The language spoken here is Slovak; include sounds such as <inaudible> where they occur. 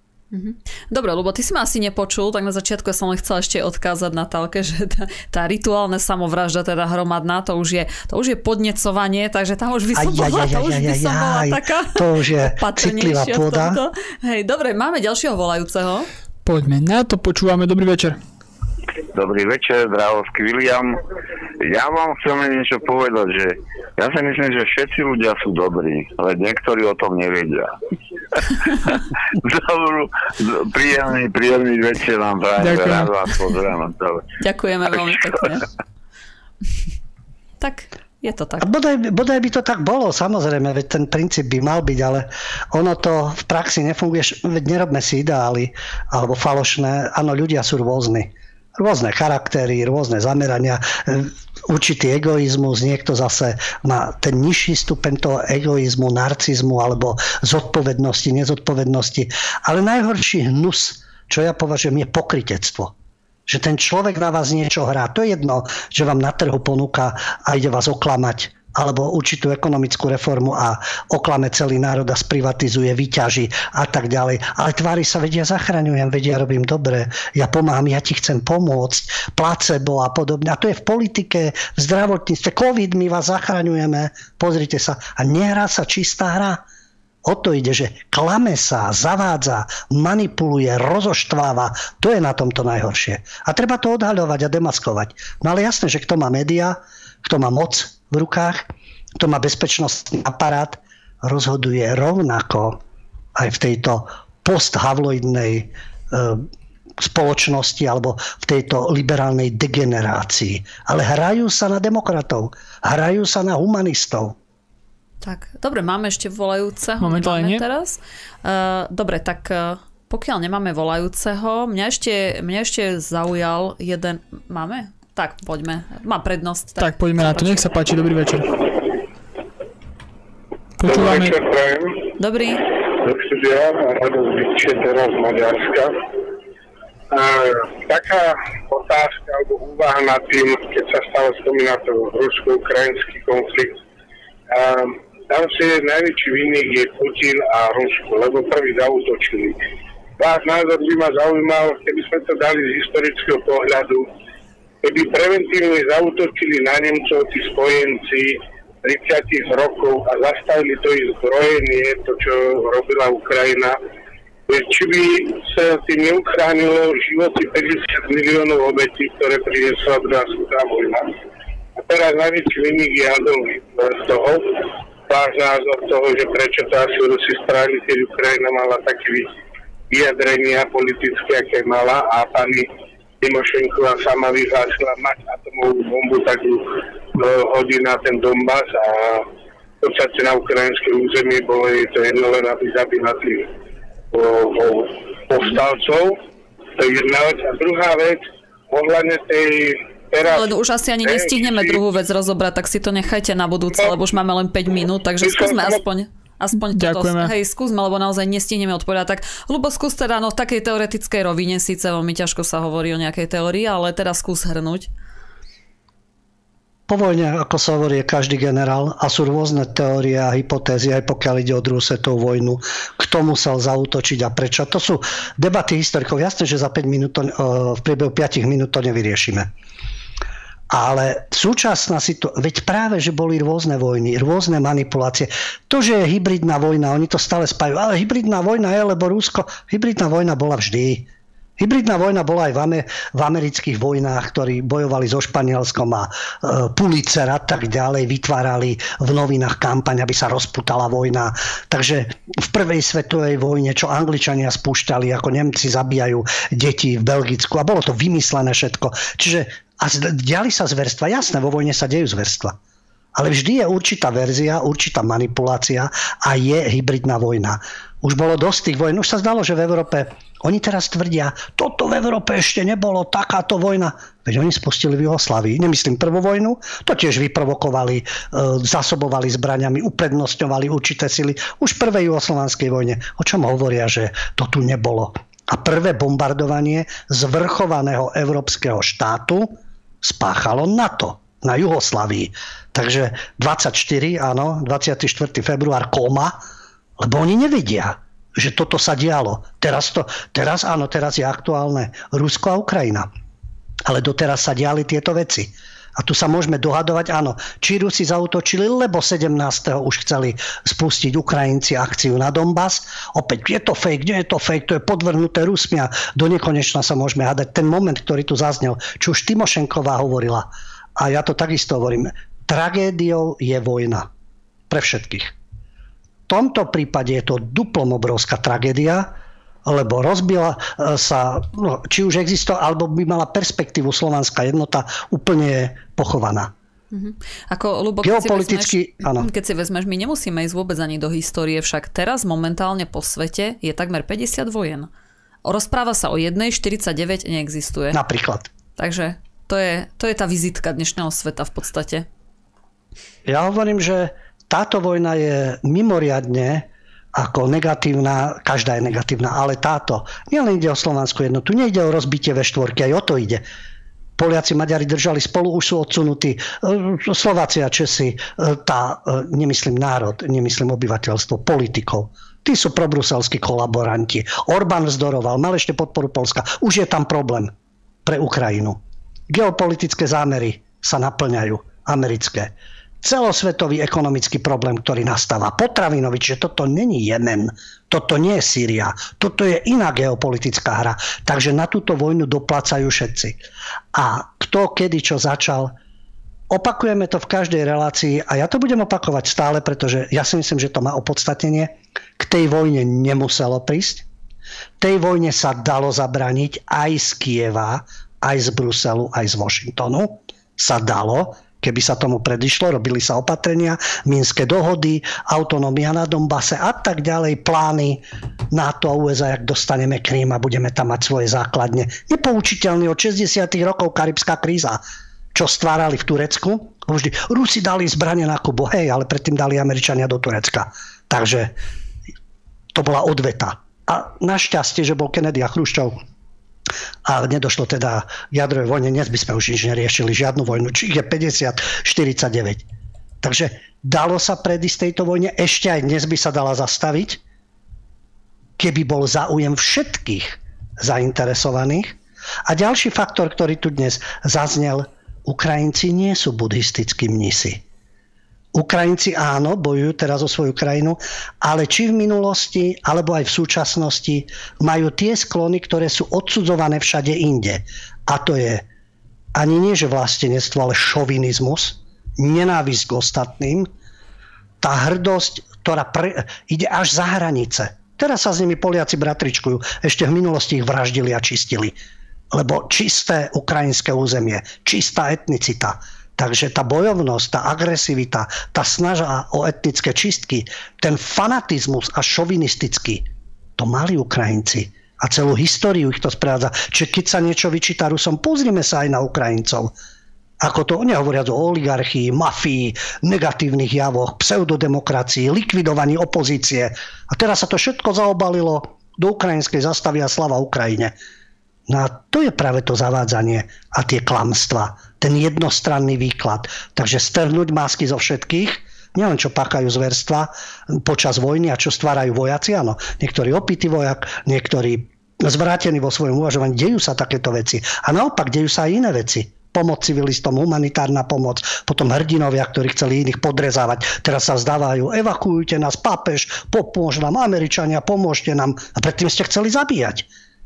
Mhm. Dobre, lebo ty si ma asi nepočul, tak na začiatku ja som len chcela ešte odkázať Natálke, <laughs> že tá, tá rituálna samovražda, teda hromadná, to už je, to už je podnecovanie, takže tam už by som aj, bola, aj, to už by som bola taká to už je citlivá pôda. Hej, dobre, máme ďalšieho volajúceho. Poďme na to, počúvame, dobrý večer. Dobrý večer, Dravovský William. Ja vám chcem niečo povedať, že ja si myslím, že všetci ľudia sú dobrí, ale niektorí o tom nevedia. <laughs> Dobrú, príjemný, príjemný večer vám prajem. Rád vás pozriem. Ďakujeme veľmi pekne. tak, je to tak. A bodaj, bodaj by to tak bolo, samozrejme, veď ten princíp by mal byť, ale ono to v praxi nefunguje, veď nerobme si ideály alebo falošné. Áno, ľudia sú rôzni rôzne charaktery, rôzne zamerania, e, určitý egoizmus, niekto zase má ten nižší stupeň toho egoizmu, narcizmu alebo zodpovednosti, nezodpovednosti. Ale najhorší hnus, čo ja považujem, je pokritectvo že ten človek na vás niečo hrá. To je jedno, že vám na trhu ponúka a ide vás oklamať alebo určitú ekonomickú reformu a oklame celý národ a sprivatizuje, vyťaží a tak ďalej. Ale tvári sa, vedia, zachraňujem, vedia, robím dobre, ja pomáham, ja ti chcem pomôcť, placebo a podobne. A to je v politike, v zdravotníctve, COVID my vás zachraňujeme, pozrite sa. A nehrá sa čistá hra. O to ide, že klame sa, zavádza, manipuluje, rozoštváva. To je na tomto najhoršie. A treba to odhaľovať a demaskovať. No ale jasné, že kto má média, kto má moc v rukách, kto má bezpečnostný aparát, rozhoduje rovnako aj v tejto posthavloidnej e, spoločnosti alebo v tejto liberálnej degenerácii. Ale hrajú sa na demokratov, hrajú sa na humanistov. Tak, dobre, máme ešte volajúceho. Momentálne teraz. Uh, dobre, tak uh, pokiaľ nemáme volajúceho, mňa ešte, mňa ešte zaujal jeden... Máme? Tak, poďme. Má prednosť. Tak, tak poďme na to. Nech sa páči. Dobrý večer. Počúvame. Dobrý večer, Dobrý. Do studia, Radosť teraz z Maďarska. A, taká otázka alebo úvaha nad tým, keď sa stále spomína to rusko-ukrajinský konflikt. A, tam si najväčší vinník je Putin a Rusko, lebo prvý zautočili. Váš názor by ma zaujímal, keby sme to dali z historického pohľadu, keby preventívne zautočili na Nemcov tí spojenci 30 rokov a zastavili to ich zbrojenie, to čo robila Ukrajina, či by sa tým neuchránilo životy 50 miliónov obetí, ktoré priniesla druhá svetová vojna. A teraz najväčší vynik je Adolf z toho, váš názor toho, že prečo to asi Rusi spravili, keď Ukrajina mala také vyjadrenia politické, aké mala a pani Timošenková sama vyhlásila mať atomovú bombu, tak ju hodí na ten Donbass a v podstate na ukrajinské území bolo jej to jedno len, aby zabila tých povstalcov. To je jedna vec. A druhá vec, ohľadne tej Teraz, Ale už asi ani nestihneme druhú vec rozobrať, tak si to nechajte na budúce, no, lebo už máme len 5 minút, takže skúsme aspoň. Aspoň Ďakujeme. toto, hej, skúsme, lebo naozaj nestihneme odpovedať. Tak, Lubo, skús teda, no v takej teoretickej rovine, síce veľmi ťažko sa hovorí o nejakej teórii, ale teda skús hrnúť. Po vojne, ako sa hovorí, je každý generál a sú rôzne teórie a hypotézy, aj pokiaľ ide o druhú svetovú vojnu, kto musel zautočiť a prečo. To sú debaty historikov. Jasné, že za 5 minút to, v priebehu 5 minút to nevyriešime. Ale súčasná situácia, veď práve, že boli rôzne vojny, rôzne manipulácie. To, že je hybridná vojna, oni to stále spajú, ale hybridná vojna je, lebo Rusko, hybridná vojna bola vždy. Hybridná vojna bola aj v, Amer- v amerických vojnách, ktorí bojovali so Španielskom a e, Pulitzer a tak ďalej, vytvárali v novinách kampaň, aby sa rozputala vojna. Takže v prvej svetovej vojne, čo Angličania spúšťali, ako Nemci zabíjajú deti v Belgicku a bolo to vymyslené všetko. Čiže a diali sa zverstva. Jasné, vo vojne sa dejú zverstva. Ale vždy je určitá verzia, určitá manipulácia a je hybridná vojna. Už bolo dosť tých vojen. Už sa zdalo, že v Európe, oni teraz tvrdia, toto v Európe ešte nebolo, takáto vojna. Veď oni spustili v Jugoslavii. Nemyslím prvú vojnu, to tiež vyprovokovali, e, zasobovali zbraniami, uprednostňovali určité sily. Už v prvej jugoslovanskej vojne. O čom hovoria, že to tu nebolo? A prvé bombardovanie zvrchovaného európskeho štátu spáchalo NATO na Juhoslavii. Takže 24, áno, 24. február koma, lebo oni nevedia, že toto sa dialo. Teraz, to, teraz áno, teraz je aktuálne Rusko a Ukrajina. Ale doteraz sa diali tieto veci. A tu sa môžeme dohadovať, áno, či Rusi zautočili, lebo 17. už chceli spustiť Ukrajinci akciu na Donbass. Opäť, je to fake, nie je to fake, to je podvrhnuté Rusmi a do nekonečna sa môžeme hádať. Ten moment, ktorý tu zaznel, čo už Timošenková hovorila, a ja to takisto hovorím, tragédiou je vojna. Pre všetkých. V tomto prípade je to duplom obrovská tragédia, lebo rozbila e, sa, no, či už existovala, alebo by mala perspektívu slovanská jednota, úplne pochovaná. Mm-hmm. Ako, Lubo, Geopoliticky, keď si, vezmeš, áno. keď si vezmeš, my nemusíme ísť vôbec ani do histórie, však teraz momentálne po svete je takmer 50 vojen. Rozpráva sa o jednej, 49 neexistuje. Napríklad. Takže to je, to je tá vizitka dnešného sveta v podstate. Ja hovorím, že táto vojna je mimoriadne ako negatívna, každá je negatívna, ale táto, nielen ide o slovanskú jednotu, nejde o rozbitie ve štvorky, aj o to ide. Poliaci, Maďari držali spolu, už sú odsunutí. E, Slováci a Česi, e, tá, e, nemyslím národ, nemyslím obyvateľstvo, politikov. Tí sú probruselskí kolaboranti. Orbán vzdoroval, mal ešte podporu Polska. Už je tam problém pre Ukrajinu. Geopolitické zámery sa naplňajú, americké celosvetový ekonomický problém, ktorý nastáva. Potravinový, že toto není Jemen, toto nie je Sýria, toto je iná geopolitická hra. Takže na túto vojnu doplácajú všetci. A kto kedy čo začal, opakujeme to v každej relácii a ja to budem opakovať stále, pretože ja si myslím, že to má opodstatnenie. K tej vojne nemuselo prísť. Tej vojne sa dalo zabraniť aj z Kieva, aj z Bruselu, aj z Washingtonu. Sa dalo keby sa tomu predišlo, robili sa opatrenia, Minské dohody, autonómia na Dombase a tak ďalej, plány NATO a USA, jak dostaneme Krím a budeme tam mať svoje základne. Nepoučiteľný od 60. rokov karibská kríza, čo stvárali v Turecku. Vždy, Rusi dali zbranie na Kubu, hej, ale predtým dali Američania do Turecka. Takže to bola odveta. A našťastie, že bol Kennedy a Chruščov a nedošlo teda k jadrovej vojne, dnes by sme už nič neriešili, žiadnu vojnu, či je 50-49. Takže dalo sa predísť tejto vojne, ešte aj dnes by sa dala zastaviť, keby bol záujem všetkých zainteresovaných. A ďalší faktor, ktorý tu dnes zaznel, Ukrajinci nie sú buddhistickí mnisi. Ukrajinci áno, bojujú teraz o svoju krajinu, ale či v minulosti, alebo aj v súčasnosti majú tie sklony, ktoré sú odsudzované všade inde. A to je ani nie, že vlastenectvo, ale šovinizmus, nenávisť k ostatným, tá hrdosť, ktorá pre, ide až za hranice. Teraz sa s nimi Poliaci bratričkujú. Ešte v minulosti ich vraždili a čistili. Lebo čisté ukrajinské územie, čistá etnicita, Takže tá bojovnosť, tá agresivita, tá snaža o etnické čistky, ten fanatizmus a šovinistický, to mali Ukrajinci. A celú históriu ich to sprevádza. Čiže keď sa niečo vyčíta Rusom, pozrime sa aj na Ukrajincov. Ako to oni hovoria o oligarchii, mafii, negatívnych javoch, pseudodemokracii, likvidovaní opozície. A teraz sa to všetko zaobalilo do ukrajinskej zastavy a slava Ukrajine. No a to je práve to zavádzanie a tie klamstva, ten jednostranný výklad. Takže strhnúť masky zo všetkých, nielen čo páchajú zverstva počas vojny a čo stvárajú vojaci, áno, niektorí opitý vojak, niektorí zvrátený vo svojom uvažovaní, dejú sa takéto veci. A naopak, dejú sa aj iné veci pomoc civilistom, humanitárna pomoc, potom hrdinovia, ktorí chceli iných podrezávať, teraz sa vzdávajú, evakuujte nás, pápež, pomôž nám, Američania, pomôžte nám. A predtým ste chceli zabíjať